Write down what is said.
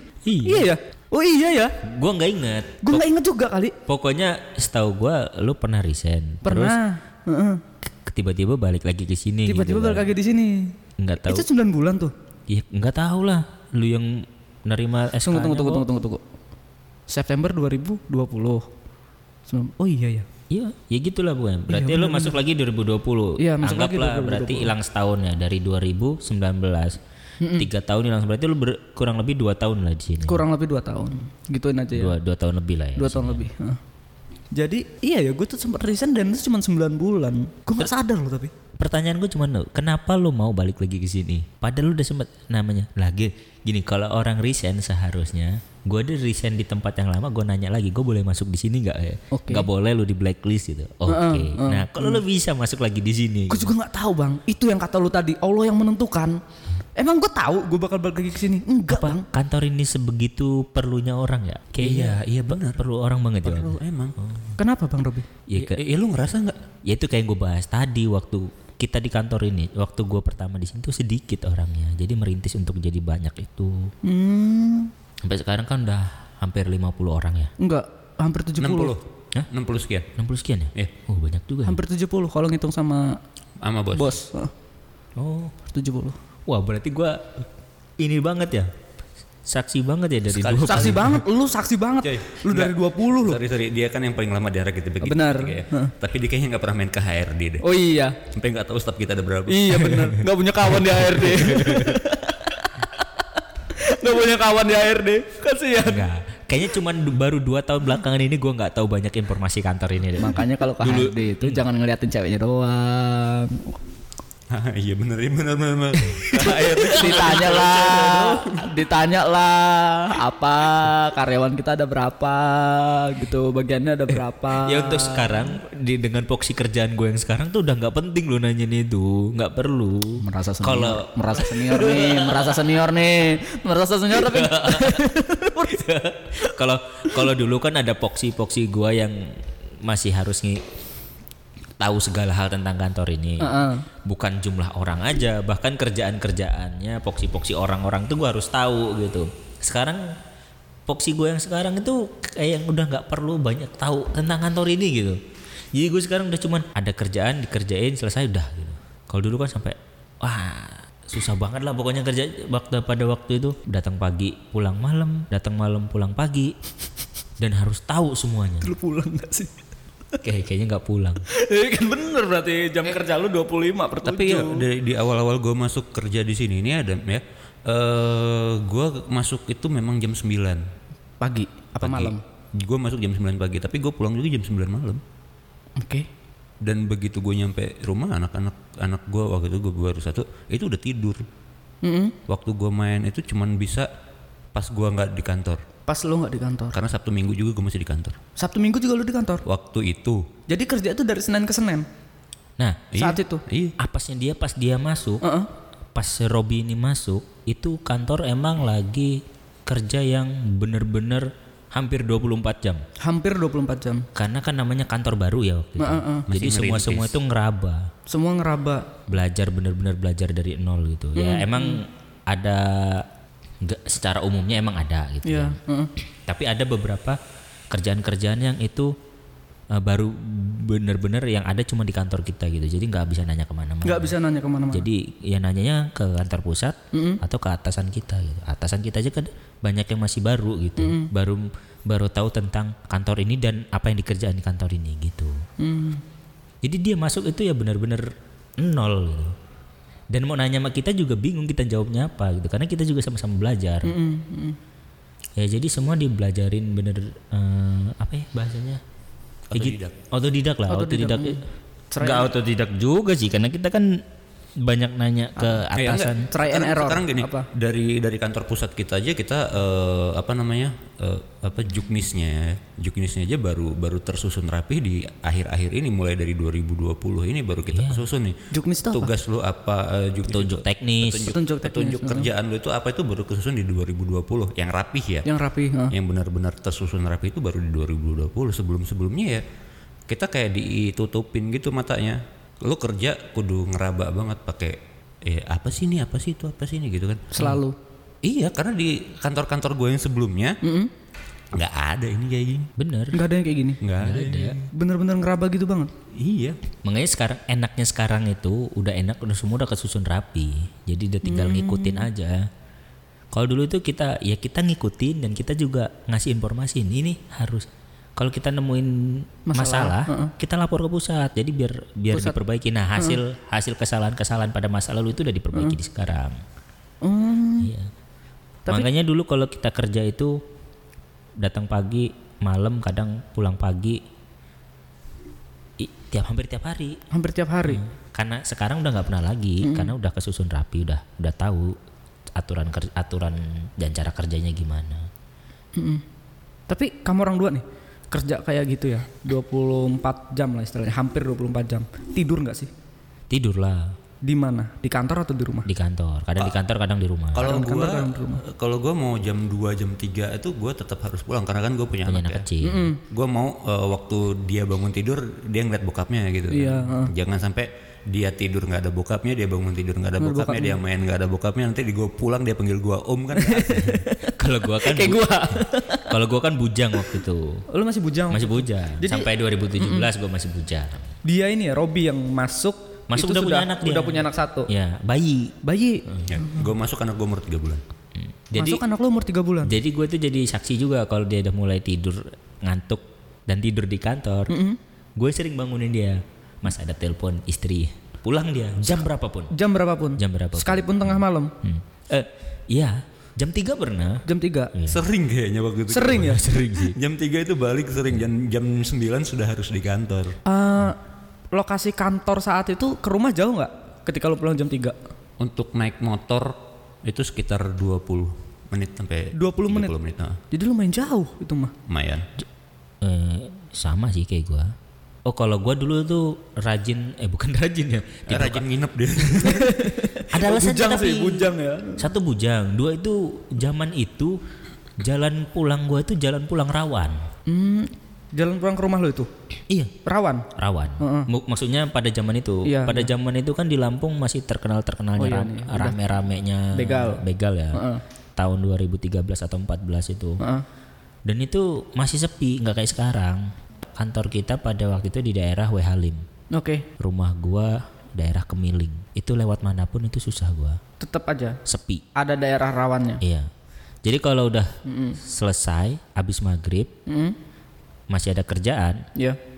Iya. ya. Oh iya ya. Gua nggak inget. Gua nggak inget juga kali. Pokoknya setahu gua lu pernah resign. Terus Pernah. Heeh. ke- tiba-tiba balik lagi ke sini. Tiba-tiba gitu balik kan. lagi di sini. Nggak tahu. Itu 9 bulan tuh. Ya nggak tahu lah. Lu yang nerima SK. Eh, Tunggu, tunggu, tunggu, tunggu, tunggu, tunggu. September 2020. Sembilan- Oh iya ya. Iya, ya gitulah bukan. Berarti lu masuk lagi 2020. Iya, masuk lagi Anggaplah berarti hilang setahun ya dari 2019. Tiga tahun hilang berarti lu ber- kurang lebih dua tahun lah di sini. Kurang lebih 2 tahun. Gituin aja ya. Dua, dua tahun lebih lah ya. dua tahun lebih Heeh. Iya jadi iya ya gue tuh sempat resign dan itu cuma 9 bulan gue gak sadar loh tapi Pertanyaan gue cuma kenapa lu mau balik lagi ke sini? Padahal lu udah sempet namanya lagi. Gini, kalau orang resign seharusnya gue ada resign di tempat yang lama, gue nanya lagi, gue boleh masuk di sini nggak ya? Oke. Nggak boleh lu di blacklist gitu. Oke. Nah, kalau lu bisa masuk lagi di sini, gue juga nggak tahu bang itu yang kata lu tadi Allah yang menentukan emang gue tahu gue bakal balik lagi ke sini enggak bang kantor ini sebegitu perlunya orang ya? Kayaknya iya, benar. Perlu orang banget ya. lu emang. kenapa bang Robi Ya, ke- Ya, ya lu ngerasa nggak? ya itu kayak gue bahas tadi waktu kita di kantor ini, waktu gue pertama di sini tuh sedikit orangnya. Jadi merintis untuk jadi banyak itu. hmm, Sampai sekarang kan udah hampir 50 orang ya. enggak hampir 70 60. Hah? 60 sekian. 60 sekian ya? Iya. Oh, banyak juga. ya. hampir 70 kalau ngitung sama Sama bos. bos Heeh, Oh. 70 Wah, berarti gua ini banget ya. Saksi banget ya dari Sekali- dua saksi banget lu saksi banget Coy, lu dari 20 lu Sorry sorry, dia kan yang paling lama di RGTB gitu. Benar. Tiga ya. Tapi dia kayaknya nggak pernah main ke HRD deh. oh iya Sampai nggak tahu staff kita ada berapa. Iya benar, nggak punya kawan di ARD. Nggak punya kawan di ARD, kasihan. Enggak. Kayaknya cuman du- baru dua tahun belakangan ini gua nggak tahu banyak informasi kantor ini deh. Makanya kalau ke HRD itu jangan ngeliatin ceweknya doang. Hah, iya bener, iya bener, bener, bener. Ke HRD. ditanya lah, ditanya lah, apa karyawan kita ada berapa, gitu bagiannya ada berapa. Ya untuk sekarang di dengan poksi kerjaan gue yang sekarang tuh udah nggak penting lo nanyain itu, nggak perlu. merasa senior, Kalau- merasa senior nih, merasa senior nih, merasa senior tapi Kalau kalau dulu kan ada poksi-poksi gue yang masih harus ngi tahu segala hal tentang kantor ini. Bukan jumlah orang aja, bahkan kerjaan-kerjaannya, poksi-poksi orang-orang tuh gue harus tahu gitu. Sekarang poksi gue yang sekarang itu kayak yang udah nggak perlu banyak tahu tentang kantor ini gitu. Jadi gue sekarang udah cuman ada kerjaan dikerjain selesai udah gitu. Kalau dulu kan sampai wah susah banget lah pokoknya kerja waktu pada waktu itu datang pagi pulang malam datang malam pulang pagi dan harus tahu semuanya lu pulang gak sih? kayak kayaknya nggak pulang kan bener berarti jam kerja lu 25 per Tapi ya dari di awal-awal gue masuk kerja di sini ini ada ya. Eh gue masuk itu memang jam 9 pagi apa malam? Gue masuk jam 9 pagi, tapi gue pulang juga jam 9 malam. Oke. Dan begitu gue nyampe rumah anak-anak anak gue waktu itu gue baru satu itu udah tidur. Waktu gue main itu cuman bisa pas gue nggak di kantor. Pas lu nggak di kantor. Karena Sabtu Minggu juga gue masih di kantor. Sabtu Minggu juga lu di kantor. Waktu itu. Jadi kerja itu dari Senin ke Senin. nah Saat itu. Iya. apasnya dia pas dia masuk pas si Robi ini masuk itu kantor emang lagi kerja yang bener-bener hampir 24 jam Hampir 24 jam. karena kan namanya kantor baru ya waktu itu jadi semua semua itu ngeraba Semua ngeraba. belajar bener-bener belajar dari nol gitu Hmm, ya emang ada nggak- secara umumnya emang ada gitu Iya. heeh. tapi ada beberapa kerjaan-kerjaan yang itu eh, baru bener-bener yang ada cuma di kantor kita gitu jadi nggak bisa nanya kemana-mana Nggak bisa nanya kemana-mana. jadi ya nanyanya ke kantor pusat atau ke atasan kita gitu. Atasan kita aja kan banyak yang masih baru gitu. Baru baru tahu tentang kantor ini dan apa yang dikerjain di kantor ini gitu. Hmm. Jadi dia masuk itu ya benar-benar nol gitu. Mm. Dan mau nanya sama kita juga bingung kita jawabnya apa gitu. Karena kita juga sama-sama belajar. Mm-mm, mm-mm. ya jadi semua dibelajarin bener eh, apa ya bahasanya Otodidak. Kayak gitu. otodidak lah Otodidak, otodidak, iya. Try nggak otodidak juga sih karena kita kan banyak nanya ke Iya, atasan enggak. Try and Sekarang- error. Sekarang gini, Apa? dari dari kantor pusat kita aja kita eh, apa namanya eh, apa juknisnya ya. juknisnya aja baru baru tersusun rapi di akhir-akhir ini mulai dari 2020 ini baru kita susun nih. Juknis itu Iya. apa? Tugas lu apa eh, juknis tunjuk teknis Petunjuk teknis. petunjuk kerjaan lu itu apa itu baru kesusun di 2020 yang rapih ya. Yang rapi. Iya. heeh. yang benar-benar tersusun rapi itu baru di 2020 sebelum-sebelumnya ya kita kayak ditutupin gitu matanya lu kerja kudu ngeraba banget pakai eh apa sih ini apa sih itu apa sih ini gitu kan Selalu. iya karena di kantor-kantor gue yang sebelumnya nggak ada ini kayak gini bener Enggak ada yang kayak gini. nggak ada, Bener-bener ngeraba gitu banget. iya makanya sekarang enaknya sekarang itu udah enak udah semua udah kesusun rapi jadi udah tinggal ngikutin aja kalau dulu itu kita ya kita ngikutin dan kita juga ngasih informasi ini nih harus kalau kita nemuin masalah, kita lapor ke pusat jadi biar biar diperbaiki nah hasil hasil kesalahan-kesalahan pada masa lalu itu udah diperbaiki di sekarang Iya. Makanya dulu kalau kita kerja itu datang pagi, malam kadang pulang pagi. I- tiap hampir tiap hari. Hampir tiap hari. Iya. Karena sekarang udah nggak pernah lagi, karena udah kesusun rapi, udah udah tahu aturan ker- aturan dan cara kerjanya gimana. Mm-mm. Tapi kamu orang dua nih kerja kayak gitu ya 24 jam lah istilahnya hampir 24 jam tidur nggak sih Tidurlah di mana di kantor atau di rumah di kantor, kadang di kantor, kadang di rumah. kalau gue kalau gue mau jam 2 jam 3 itu gue tetap harus pulang karena kan gue punya Punya anak ya anak kecil. gue mau eh, waktu dia bangun tidur dia ngeliat bokapnya gitu kan. Iya, jangan sampai dia tidur nggak ada bokapnya dia bangun tidur nggak ada bokapnya, dia main nggak ada bokapnya nanti di gue pulang dia panggil gue om kan nggak asik. kalau gua kan bu- Kalau gua kan bujang waktu itu. lu masih bujang Masih bujang. Sampai 2017 gua masih bujang. dia ini ya Robi yang masuk Masuk itu udah punya sudah- anak dia. udah punya anak satu Ya, bayi. bayi ya, gue masuk anak gue umur 3 bulan Jadi masuk anak lu umur 3 bulan jadi gue tuh jadi saksi juga kalau dia udah mulai tidur ngantuk dan tidur di kantor. Gue sering bangunin dia. Mas ada telepon istri. Pulang dia jam berapapun. jam berapapun Jam berapapun. sekalipun tengah malam Hmm. Eh, iya, jam 3 pernah. jam 3 sering kayaknya waktu itu sering ya Iya. Sering sih. jam 3 itu balik sering jam jam 9 sudah harus di kantor Eh, lokasi kantor saat itu ke rumah jauh nggak ketika lu pulang jam 3 untuk naik motor itu sekitar 20 menit sampai 20 menit? 30 menit nah, jadi lumayan jauh itu mah lumayan Eh, sama sih kayak gue. Oh kalau gue dulu tuh rajin, eh bukan rajin ya. Eh, rajin nginep dia Ada alasannya bujang tapi. sih bujang ya Satu bujang, dua itu zaman itu jalan pulang gua itu jalan pulang rawan. Hmm, jalan pulang ke rumah lo itu Iya, rawan. rawan. Mu- Maksudnya pada zaman itu, Iya, pada zaman itu kan di Lampung masih terkenal terkenalnya rame-ramenya Begal. ya. Tahun 2013 atau 14 itu. Heeh. Dan itu masih sepi, nggak kayak sekarang. Kantor kita pada waktu itu di daerah W Halim. Oke, Rumah gua daerah Kemiling. Itu lewat manapun itu susah gua. tetap aja Sepi. ada daerah rawannya. Iya. Jadi kalau udah selesai habis maghrib Mm, masih ada kerjaan, ya,